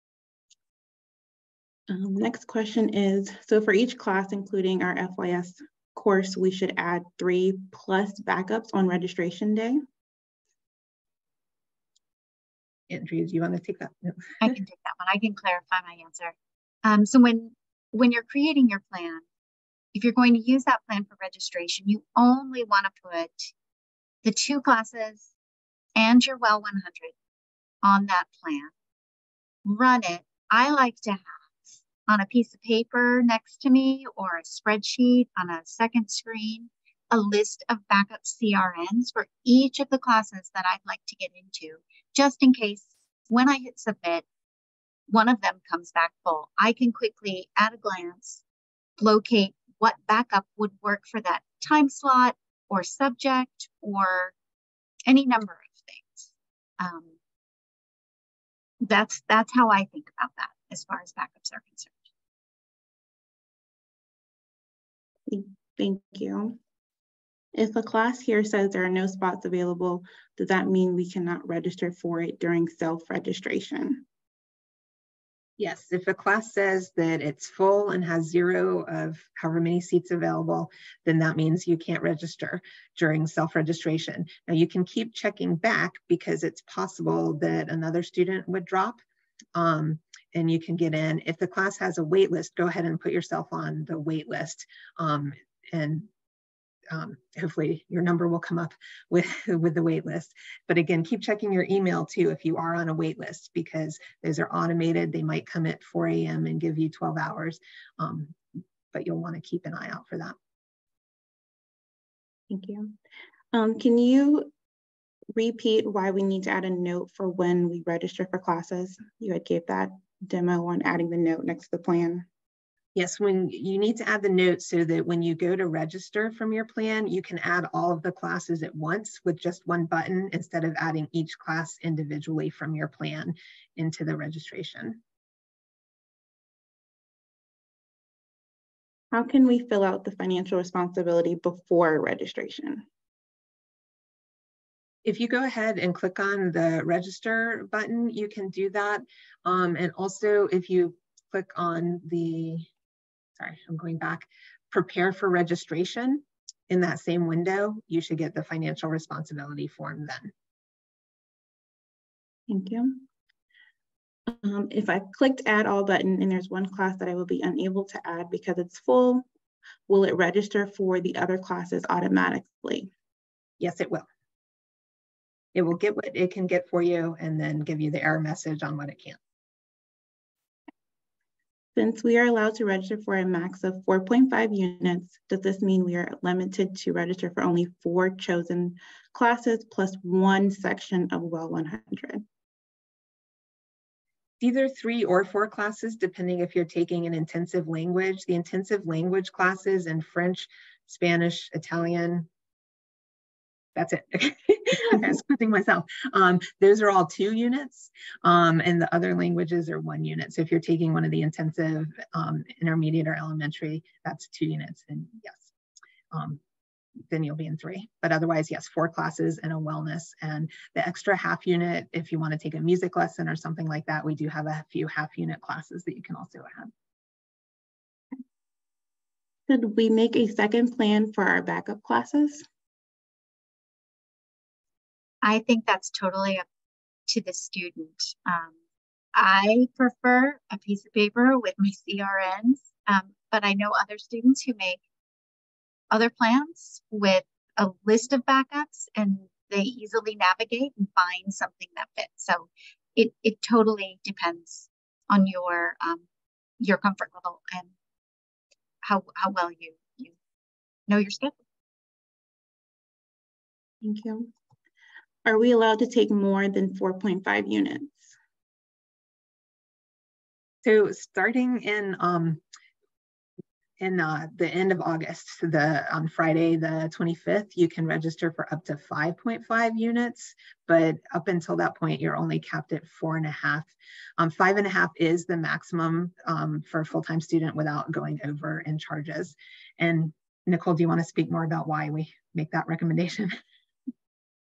Um, next question is, so for each class, including our FYS course, we should add three plus backups on registration day. Andrea, do you want to take that? I can take that one. I can clarify my answer. Um, so when when you're creating your plan, if you're going to use that plan for registration, you only want to put the two classes and your well 100 on that plan, run it. I like to have on a piece of paper next to me or a spreadsheet on a second screen a list of backup CRNs for each of the classes that I'd like to get into, just in case when I hit submit, one of them comes back full. I can quickly, at a glance, locate what backup would work for that time slot or subject or any number of things. Um, that's that's how I think about that as far as backups are concerned. Thank you. If a class here says there are no spots available, does that mean we cannot register for it during self-registration? Yes, if a class says that it's full and has zero of however many seats available, then that means you can't register during self-registration. Now you can keep checking back because it's possible that another student would drop um, and you can get in. If the class has a wait list, go ahead and put yourself on the wait list um, and um, hopefully your number will come up with, with the wait list. But again, keep checking your email too if you are on a wait list because those are automated. They might come at 4 a.m. and give you 12 hours, um, but you'll want to keep an eye out for that. Thank you. Um, can you repeat why we need to add a note for when we register for classes? You had gave that demo on adding the note next to the plan. Yes, when you need to add the note so that when you go to register from your plan, you can add all of the classes at once with just one button instead of adding each class individually from your plan into the registration. How can we fill out the financial responsibility before registration? If you go ahead and click on the register button, you can do that. Um, and also if you click on the sorry, I'm going back, prepare for registration in that same window, you should get the financial responsibility form then. Thank you. Um, if I clicked add all button and there's one class that I will be unable to add because it's full, will it register for the other classes automatically? Yes, it will. It will get what it can get for you and then give you the error message on what it can't. Since we are allowed to register for a max of 4.5 units, does this mean we are limited to register for only four chosen classes plus one section of Well 100? Either three or four classes, depending if you're taking an intensive language. The intensive language classes in French, Spanish, Italian, that's it. I was quizzing myself. Um, those are all two units, um, and the other languages are one unit. So if you're taking one of the intensive, um, intermediate, or elementary, that's two units. And yes, um, then you'll be in three. But otherwise, yes, four classes and a wellness. And the extra half unit, if you want to take a music lesson or something like that, we do have a few half unit classes that you can also add. Should we make a second plan for our backup classes? I think that's totally up to the student. Um, I prefer a piece of paper with my CRNs, um, but I know other students who make other plans with a list of backups and they easily navigate and find something that fits. So it, it totally depends on your um, your comfort level and how, how well you, you know your schedule. Thank you. Are we allowed to take more than 4.5 units? So starting in um, in uh, the end of August, the on Friday the 25th, you can register for up to 5.5 units, but up until that point, you're only capped at four and a half. Um, five and a half is the maximum um, for a full-time student without going over in charges. And Nicole, do you want to speak more about why we make that recommendation?